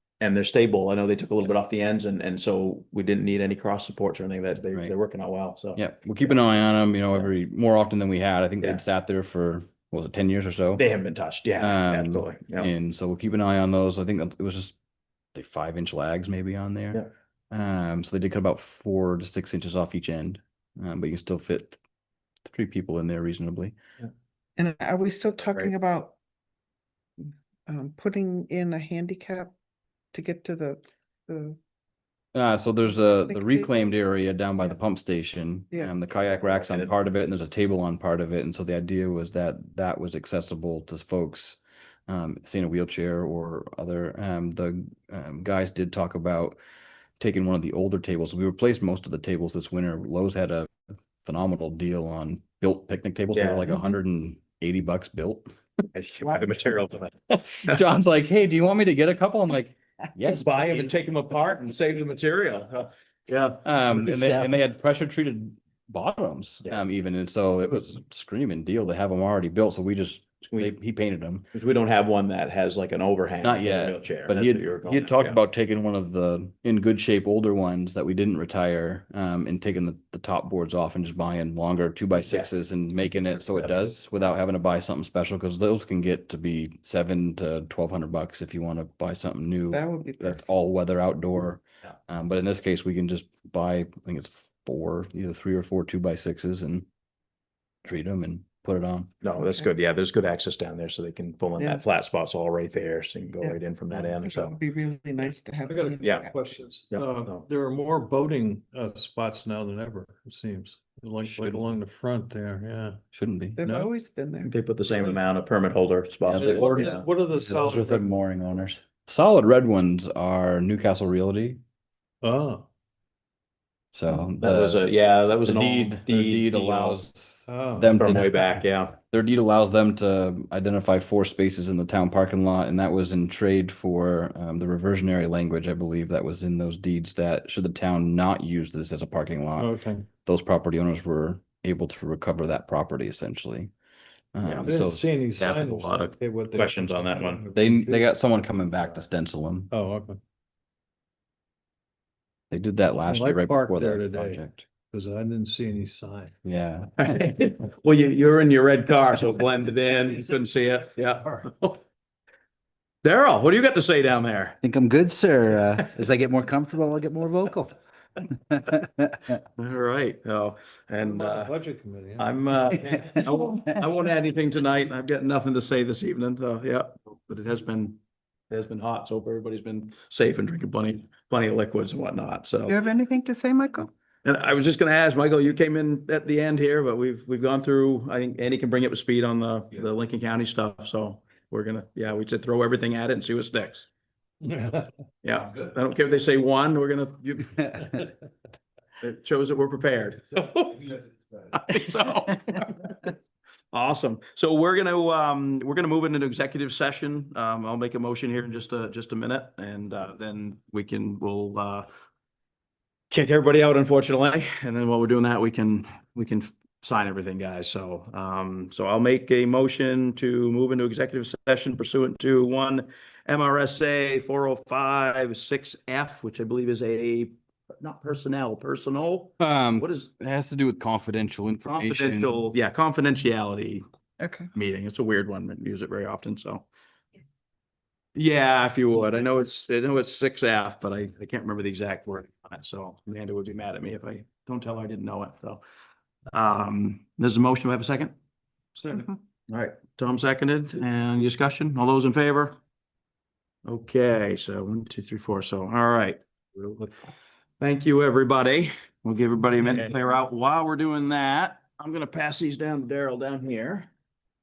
and they're stable. I know they took a little bit off the ends and, and so we didn't need any cross supports or anything that they, Right. they're working out well, so. Yeah, we'll keep an eye on them. You know, every more often than we had. I think Yeah. they'd sat there for what was it ten years or so, They haven't been touched, yeah, Um, absolutely, yeah. and so we'll keep an eye on those. I think it was just the five inch lags maybe on there. Um, so they did cut about four to six inches off each end, um, but you can still fit three people in there reasonably. And are we still talking Right. about um, putting in a handicap to get to the, the, Uh, so there's a, the Like reclaimed area down by Yeah. the pump station. Yeah. And the kayak racks And on it- part of it, and there's a table on part of it, and so the idea was that that was accessible to folks. Um, seeing a wheelchair or other, um, the, um, guys did talk about taking one of the older tables. We replaced most of the tables this winter. Lowe's had a phenomenal deal on built picnic tables. They Yeah. were like Mhm. hundred and eighty bucks built. The material for that. John's like, hey, do you want me to get a couple? I'm like, yes. Buy them and please." take them apart and save the material, huh? yeah. Um, Good and they, stuff. and they had pressure treated bottoms, Yeah. um, even, and so it was a screaming deal to have them already built, so we just, they, We, he painted them. because we don't have one that has like an overhang. Not for the yet, Wheelchair. But that's he had, what you were going he had at, talked yeah. about taking one of the in good shape older ones that we didn't retire, um, and taking the, the top boards off and just buying longer two by sixes and making it so it Yeah. does without having to buy something special, because those can get to be seven to twelve hundred bucks if you want to buy something new. that would be. that's perfect. all weather outdoor. Yeah. Um, but in this case, we can just buy, I think it's four, either three or four two by sixes and treat them and put it on. No, that's Okay. good. Yeah, there's good access down there so they can pull in Yeah. that flat spot's all right there. So you can go Yeah. right in from that I end. think That So would be really nice to have. I got Yeah. a couple handicap. questions. Yeah, Uh, no. there are more boating, uh, spots now than ever, it seems, like, Should- like along the front there, yeah. Shouldn't be. They've No. always been there. they put the same amount of permit holder spots. Yeah, they in, ordered yeah. What are the solid? red- mooring owners. Solid red ones are Newcastle Realty, Oh, so. That was the- a, yeah, that was The an old. deed, their deed deal allows oh. them. From to- way back, yeah. Their deed allows them to identify four spaces in the town parking lot, and that was in trade for, um, the reversionary language, I believe, that was in those deeds that should the town not use this as a parking lot. Okay. those property owners were able to recover that property essentially. Yeah, I Um, didn't so see any staff had a signs. lot of that they- what they- questions on that one. they, they got someone coming back to stencil them. Oh, okay, They did that last year like right Park before there that today. project. because I didn't see any sign. Yeah. Well, you, you're in your red car, so blended in, you couldn't see it, yeah. Daryl, what do you got to say down there? think I'm good, sir. Uh, as I get more comfortable, I'll get more vocal. All right, oh, and, Not a uh, Budget committee. huh? I'm, uh, I won't, I won't add anything tonight. I've got nothing to say this evening, so, yeah, but it has been, it has been hot, so hope everybody's been safe and drinking plenty, plenty of liquids and whatnot, You so. have anything to say, Michael? And I was just gonna ask, Michael, you came in at the end here, but we've, we've gone through, I think Andy can bring up to speed on the, the Lincoln County stuff, so we're gonna, yeah, we should throw everything at it and see what sticks. Yeah, Good. I don't care if they say one, we're gonna, you- it shows that we're prepared. I think so. Awesome. So we're gonna, um, we're gonna move into an executive session. Um, I'll make a motion here in just a, just a minute and, uh, then we can, we'll, uh, kick everybody out unfortunately. And then while we're doing that, we can, we can sign everything, guys. So, um, so I'll make a motion to move into executive session pursuant to one MRSA four oh five six F, which I believe is a, not personnel, personal. Um, What is it has to do with confidential information. confidential? Yeah, confidentiality Okay. meeting. It's a weird one. We don't use it very often, so. Yeah, if you would. I know it's, I know it's six F, but I, I can't remember the exact word on it, so Amanda would be mad at me if I don't tell her I didn't know it, so. Um, there's a motion. Do I have a second? Second. All right, Tom seconded. And discussion? All those in favor? Okay, so one, two, three, four. So, all right. Thank you, everybody. We'll give everybody a minute to clear out. While we're doing that, I'm gonna pass these down to Daryl down here.